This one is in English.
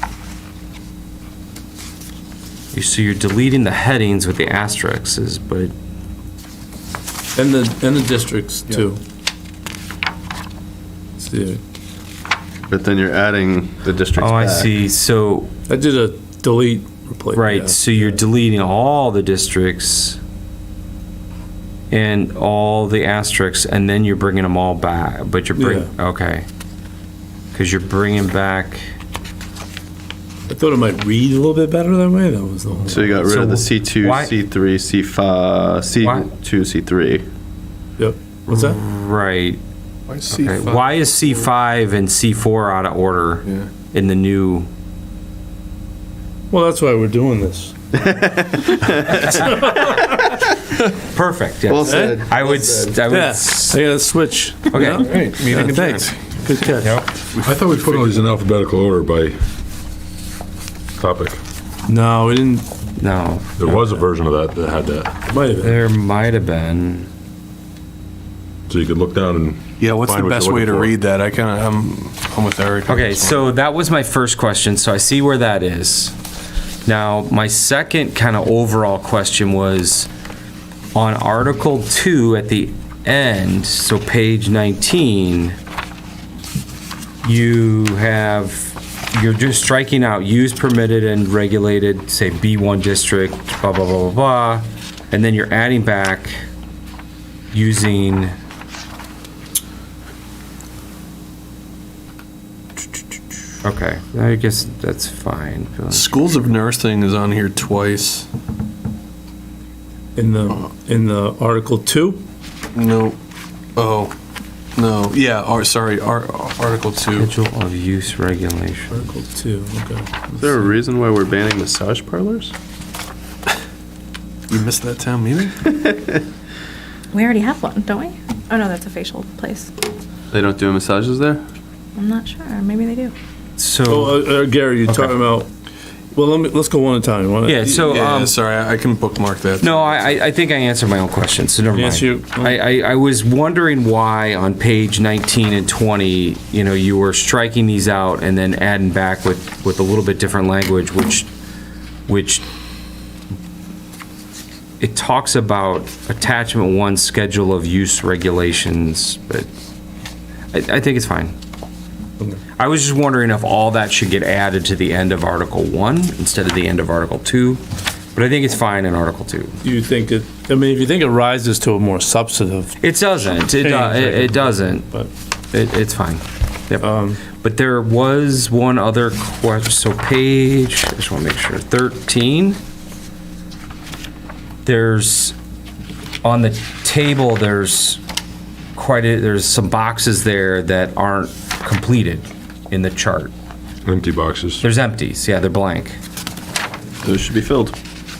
So you're deleting the headings with the asterisks, but, And the, and the districts too. See, But then you're adding the districts oh, I back. see, so, I did a delete, replace. right, so you're deleting all the districts and all the asterisks, and then you're bringing them all back, but you're bring, okay. Because you're bringing back, I thought it might read a little bit better that way, that was the whole. So you got rid of the So C2, why- C3, C5, C2, C3. Yep, what's that? right, Why is okay. C5? Why is C5 and C4 out of order Yeah. in the new? Well, that's why we're doing this. Perfect, yes. Well said. I would, s- I would, Yeah, s- I gotta switch. okay. All right, meeting Yeah, adjourned. Thanks, good catch. I thought we put all these in alphabetical order by topic. No, we didn't, No, There was a version of that that had that, might have been. there might have been. so you could look down and. Yeah, what's the Find what best you're way looking to for. read that? I kind of, I'm, I'm with Eric. on Okay, this one. so that was my first question, so I see where that is. Now, my second kind of overall question was on Article 2 at the end, so page 19, you have, you're just striking out use permitted and regulated, say B1 district, blah, blah, blah, blah, blah, and then you're adding back using Okay, I guess that's fine. Schools of nursing is on here twice. Uh, In the, in the Article Two, No, oh, no, yeah, or, sorry, Ar- Article Two. Schedule of use regulation. Article Two, okay. Is there a reason why we're banning massage parlors? You missed that town meeting? We already have one, don't we? Oh no, that's a facial place. They don't do massages there? I'm not sure. Maybe they do. So, Oh, uh, uh, Gary, you're talking about, well, let me, let's go one at a time. Why don't- yeah, so, Yeah, um, sorry, I I can bookmark that. no, I, I- I think I answered my own question, so never mind. Yes, you- I, I, I was wondering why on page 19 and 20, you know, you were striking these out and then adding back with, with a little bit different language, which, which it talks about attachment one, schedule of use regulations, but I, I think it's fine. I was just wondering if all that should get added to the end of Article One instead of the end of Article Two, but I think it's fine in Article Two. Do you think it, I mean, if you think it rises to a more substantive, It doesn't, it, do- it it doesn't, but. it, it's fine. Yep. But there was one other question, so page, I just wanna make sure, thirteen. There's, on the table, there's quite a, there's some boxes there that aren't completed in the chart. Empty boxes. There's empties, yeah, they're blank. Those should be filled.